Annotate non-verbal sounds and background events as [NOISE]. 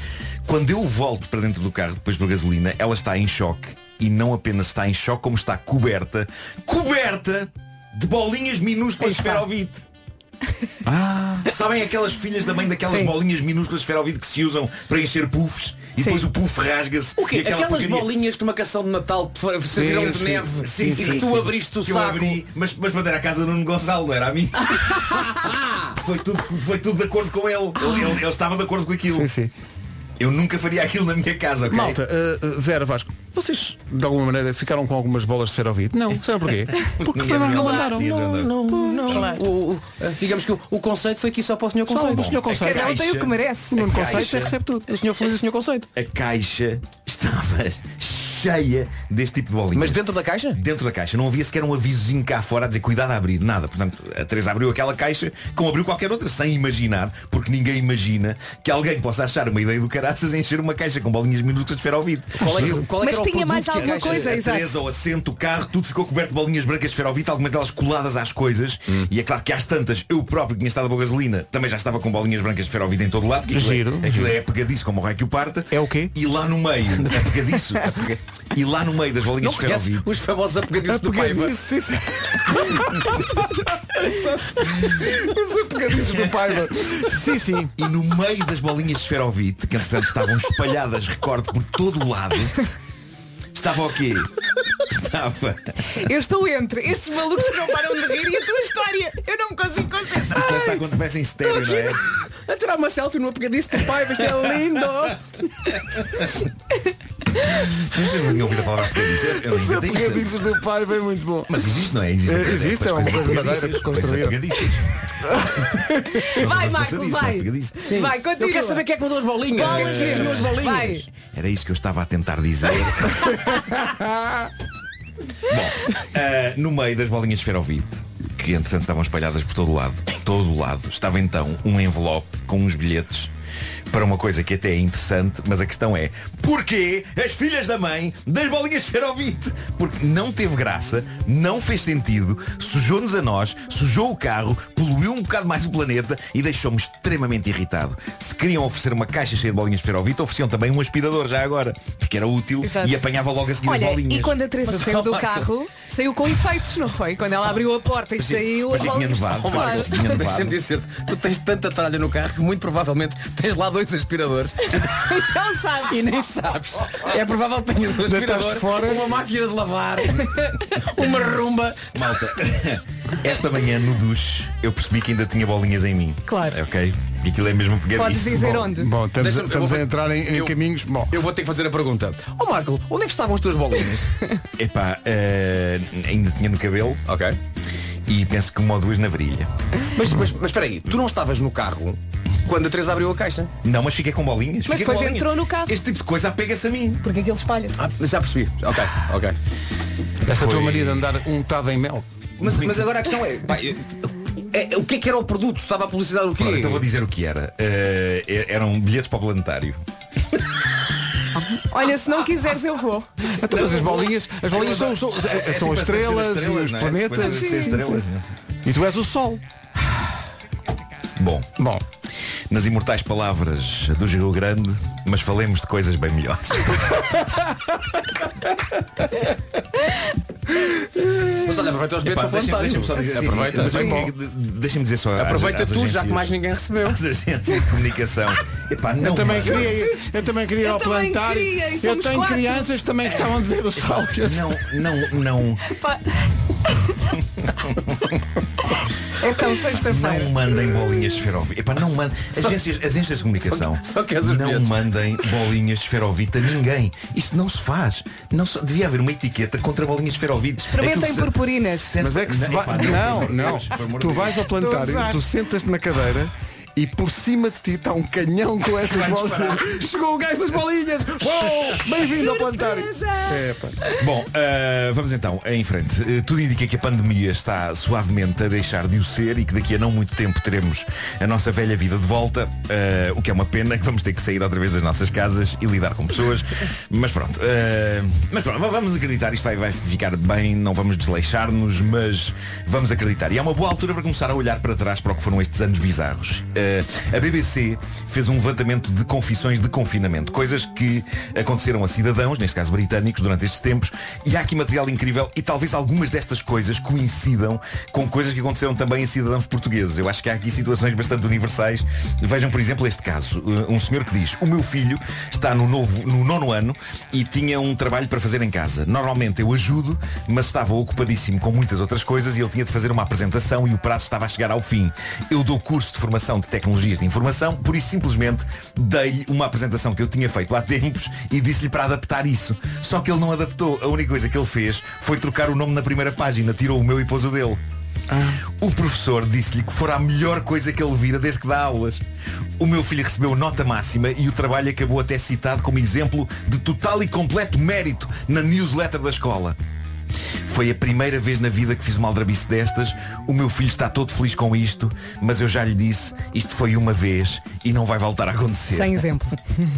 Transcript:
Quando eu volto para dentro do carro depois da gasolina, ela está em choque e não apenas está em choque, como está coberta, coberta de bolinhas minúsculas de esferovite. Sabem aquelas filhas da mãe daquelas Sim. bolinhas minúsculas de esferovite que se usam para encher puffs e depois o puff rasga-se O quê? e aquela Aquelas porcaria- bolinhas que numa canção de Natal te fa- serviram de sim, neve sim, e sim, que tu sim. abriste o que eu saco. abri, mas, mas para ter a casa do Nuno Gonçalo, não era [LAUGHS] a mim. foi, tudo, foi tudo de acordo com ele. Ele, ele- ele estava de acordo com aquilo. Sim, sim. Eu nunca faria aquilo na minha casa, ok? Malta, uh, uh, Vera Vasco, vocês de alguma maneira ficaram com algumas bolas de ferovite? Não, sabe porquê? Porque Ninguém não, viu não é nada. Ah, andaram. Ninguém Não, andou. não, não. O- o- digamos que o, o conceito foi aqui só para o senhor Só conceito. É o senhor a Conceito. Cada um tem o caixa- que merece. O Nuno a Conceito caixa- é que recebe tudo. O senhor feliz e o senhor conceito. A caixa estava cheia deste tipo de bolinhas. Mas dentro da caixa? Dentro da caixa não havia sequer um avisozinho cá fora a dizer cuidado a abrir, nada. Portanto, a Teresa abriu aquela caixa como abriu qualquer outra, sem imaginar, porque ninguém imagina que alguém possa achar uma ideia do caraças encher uma caixa com bolinhas minúsculas de esferovite. Qual é que, qual é Mas que era o tinha produto mais que a alguma caixa- coisa? a exato. Teresa, o assento, o carro, tudo ficou coberto de bolinhas brancas de esferovite, algumas delas coladas às coisas. Hum. E é claro que às tantas, eu próprio que tinha estado a boa gasolina, também já estava com bolinhas brancas de esferovite em todo lado. porque aquilo é- Giro, aquilo é pegadiço, como o raio que o parta. É o quê? E lá no meio, é [LAUGHS] pegadiço. é pega- e lá no meio das bolinhas Não de conheces esferovite. os famosos apegadiços do Paiva? Apegadiço, sim, sim. Os apegadiços do Paiva. Sim, sim. E no meio das bolinhas de esferovite, que entretanto estavam espalhadas, recordo, por todo o lado, estava o quê? Estava. Eu estou entre estes malucos que não param de rir e a tua história. Eu não me consigo concentrar. Isto lá está quando parece em estéreo, não é? A tirar uma selfie no apegadiço do Paiva, isto é lindo! Vocês não tinham ouvido a palavra pegadiço. Eu- Eu Os inventei isto. apegadiços do Paiva é muito bom. Mas existe, não é? Existe, Eh, existe, é uma umas coisa de madeira pegadiças, que construíram. coisas pegadiças. Vai, Mas Marco, isso, vai. Marco, diz. Vai, continua. Eu quero saber quem é que mandou as bolinhas. Quem é que tirou as bolinhas? Vai. Era isso que eu estava a tentar dizer. Bom, ah, no meio das bolinhas de esferovite, que entretanto estavam espalhadas por todo o lado, todo o lado, estava então um envelope com uns bilhetes para uma coisa que até é interessante, mas a questão é porquê as filhas da mãe das bolinhas de ferovite? Porque não teve graça, não fez sentido, sujou-nos a nós, sujou o carro, poluiu um bocado mais o planeta e deixou-me extremamente irritado. Se queriam oferecer uma caixa cheia de bolinhas de ferovite, ofereciam também um aspirador já agora, porque era útil Exato. e apanhava logo a seguir Olha, as bolinhas. e quando a Teresa Mas, saiu do oh, carro, saiu com efeitos, não foi? Quando ela abriu a porta e saiu. parecia que tinha nevado, Oh, parecia Marco, que tinha nevado. Deixa-me dizer-te, tu tens tanta tralha no carro que muito provavelmente tens lá dois [LAUGHS] aspiradores [LAUGHS] Não sabes. e nem sabes. É provável que tenhas um aspirador, uma máquina de lavar, [LAUGHS] uma rumba. Malta, [LAUGHS] esta manhã no duche eu percebi que ainda tinha bolinhas em mim. Claro. Ok? E aquilo é mesmo pegadíssimo. bom, Bom, estamos, Deixa-me- eu estamos vou- a entrar em, em eu- caminhos. Bom, Eu vou ter que fazer a pergunta. Ó Marco, onde é que estavam as tuas bolinhas? Epá, eh, ainda tinha no cabelo. [LAUGHS] Ok. E penso que uma ou duas na virilha. Mas, mas, mas espera aí, tu não estavas no carro quando a Teresa abriu a caixa? Não, mas fiquei com bolinhas. Mas fiquei com depois bolinhas. entrou no carro. Este tipo de coisa apega-se a mim. Porque aquilo espalha. Ah, já percebi. Ok, ok. esta é Foi- tua mania de andar untado em mel. Mas, mas agora a questão é, pá, é- é- o que é que era o produto? Estava a publicidade o quê? Pronto, então vou dizer o que era. Eh, eh, eram bilhetes para o planetário. Olha, se não quiseres eu vou. Então, mas as bolinhas, as bolinhas são, são, são É tipo as as estrelas, as estrelas, os não é? planetas. Depois de ser Sim, estrelas, sim. não é? E tu és o sol. Bom, Bom, nas imortais palavras do Giro Grande, mas falemos de coisas bem melhores. Mas olha, aproveita os bilhetes Epá, para o deixa- planetário. Deixa-me só dizer, sim, sim, Aproveita. mas Bem o que é bom. que- de- deixa-me dizer só às- Aproveita às tu, já agências- que mais ninguém recebeu. às agências de comunicação. Epá, não eu também [LAUGHS] me- queria, ir- eu também queria ir Eu ao também planetário. queria, e eu somos tenho quatro. crianças que também gostavam de ver o sol. Não, não, não, Pá. Então, sexta-feira. não mandem bolinhas de esferovite. Epá, não mandem. Agências, agências de comunicação. só que as não urgentes. mandem bolinhas de esferovite a ninguém. Isso não se faz. Não se- devia haver uma etiqueta contra bolinhas de esferovite. É Experimentem Aquilo se- purpurinas. serve- Mas é que se Né? Epá, vai. Não, por não. Deus, por amor de Tu Deus. vais ao planetário, Estou a usar. tu sentas-te na cadeira. E por cima de ti está um canhão com essas Vai bolas. Chegou o gajo das bolinhas! Uou! Bem-vindo ao planetário! É, pá. Bom, ah, vamos então em frente. Eh, tudo indica que a pandemia está suavemente a deixar de o ser e que daqui a não muito tempo teremos a nossa velha vida de volta, ah, o que é uma pena que vamos ter que sair outra vez das nossas casas e lidar com pessoas. Mas pronto, ah, mas pronto, va- vamos acreditar, isto vai, vai ficar bem, não vamos desleixar-nos, mas vamos acreditar. E é uma boa altura para começar a olhar para trás para o que foram estes anos bizarros. Ah, a BBC fez um levantamento de confissões de confinamento, coisas que aconteceram a cidadãos, neste caso britânicos, durante estes tempos, e há aqui material incrível e talvez algumas destas coisas coincidam com coisas que aconteceram também a cidadãos portugueses. Eu acho que há aqui situações bastante universais. Vejam, por exemplo, este caso. Uh, Um senhor que diz, o meu filho está no, novo, no nono ano e tinha um trabalho para fazer em casa. Normalmente eu ajudo, mas estava ocupadíssimo com muitas outras coisas e ele tinha de fazer uma apresentação e o prazo estava a chegar ao fim. Eu dou curso de formação de tecnologias de informação, por isso simplesmente dei-lhe uma apresentação que eu tinha feito há tempos e disse-lhe para adaptar isso. Só que ele não adaptou. A única coisa que ele fez foi trocar o nome na primeira página, tirou o meu e pôs o dele. Ah. O professor disse-lhe que fora a melhor coisa que ele vira desde que dá aulas. O meu filho recebeu nota máxima e o trabalho acabou até citado como exemplo de total e completo mérito na newsletter da escola. Foi a primeira vez na vida que fiz uma aldrabice destas. O meu filho está todo feliz com isto, mas eu já lhe disse, isto foi uma vez e não vai voltar a acontecer. é. Sem [LAUGHS] exemplo.